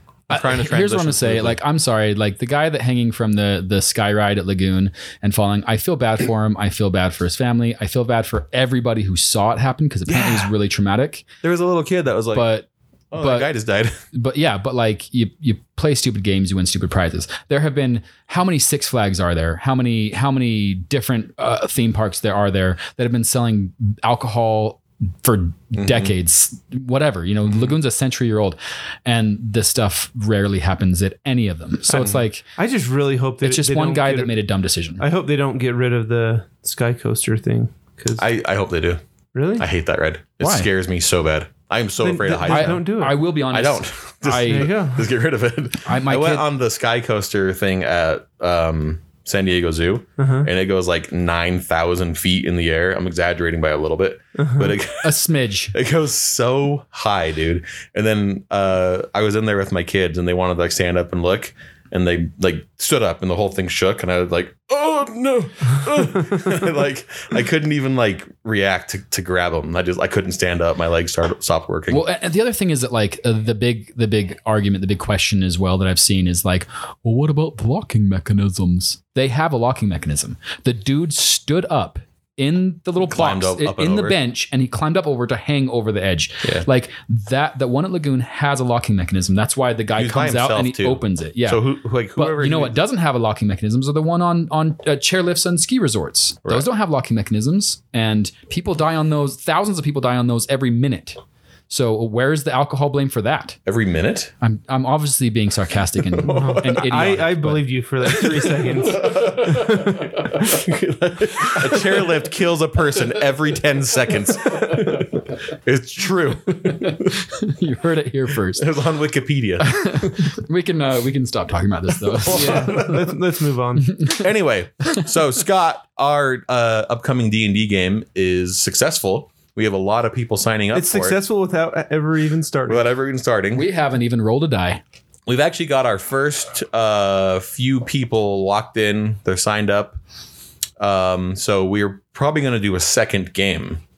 I'm trying to I- here's what I'm transition gonna say. smoothly. Like, I'm sorry. Like the guy that hanging from the the sky ride at Lagoon and falling. I feel bad for him. I feel bad for his family. I feel bad for everybody who saw it happen because apparently it was really traumatic. There was a little kid that was like, But oh, but- that guy just died. but yeah, but like you you play stupid games, you win stupid prizes. There have been how many Six Flags are there? How many how many different uh, theme parks there are there that have been selling alcohol for Mm-hmm. decades? Whatever you know, Lagoon's a century year old, and this stuff rarely happens at any of them. So it's like I just really hope that it's just they one don't guy get- that made a dumb decision. I hope they don't get rid of the Sky Coaster thing. Because I, I hope they do. really, I hate that ride. It Why? scares me so bad. I am so Then- afraid of then- heights. don't do it. I will be honest. I don't. Just, I- there you go. just get rid of it. I- I, my went kid- on the sky coaster thing at um, San Diego Zoo, and it goes like nine thousand feet in the air. I'm exaggerating by a little bit, but it, A smidge. it goes so high, dude. And then uh, I was in there with my kids, and they wanted to like stand up and look. And they like stood up, and the whole thing shook, and I was like, "Oh no!" uh." like I couldn't even like react to, to grab them. I just I couldn't stand up. My legs started stopped working. Well, and the other thing is that like uh, the big the big argument, the big question as well that I've seen is like, well, what about the locking mechanisms? They have a locking mechanism. The dude stood up in the little Climbed box up- up in and the over. bench and he climbed up over to hang over the edge. Yeah. Like that the one at Lagoon has a locking mechanism. That's why the guy He was by comes out himself, and he too. opens it. Yeah. So who like whoever But you know you- what doesn't have a locking mechanisms are the one on on uh, chairlifts and ski resorts. Those don't have locking mechanisms, and people die on those. Thousands of people die on those every minute. So where is the alcohol blame for that? every minute. I'm I'm obviously being sarcastic and, and idiotic. I, I but- believed you for like three seconds. a chairlift kills a person every 10 seconds. it's true. It you heard it here first. was on Wikipedia. We can uh, we can stop talking about this though. yeah, let's let's move on. Anyway, so Scott, our uh, upcoming D&D game is successful. We have a lot of people signing up It's for it. successful without e-, ever even starting. Without ever even starting. We haven't even rolled a die. We've actually got our first uh, few people locked in. They're signed up. Um, so we're probably going to do a second game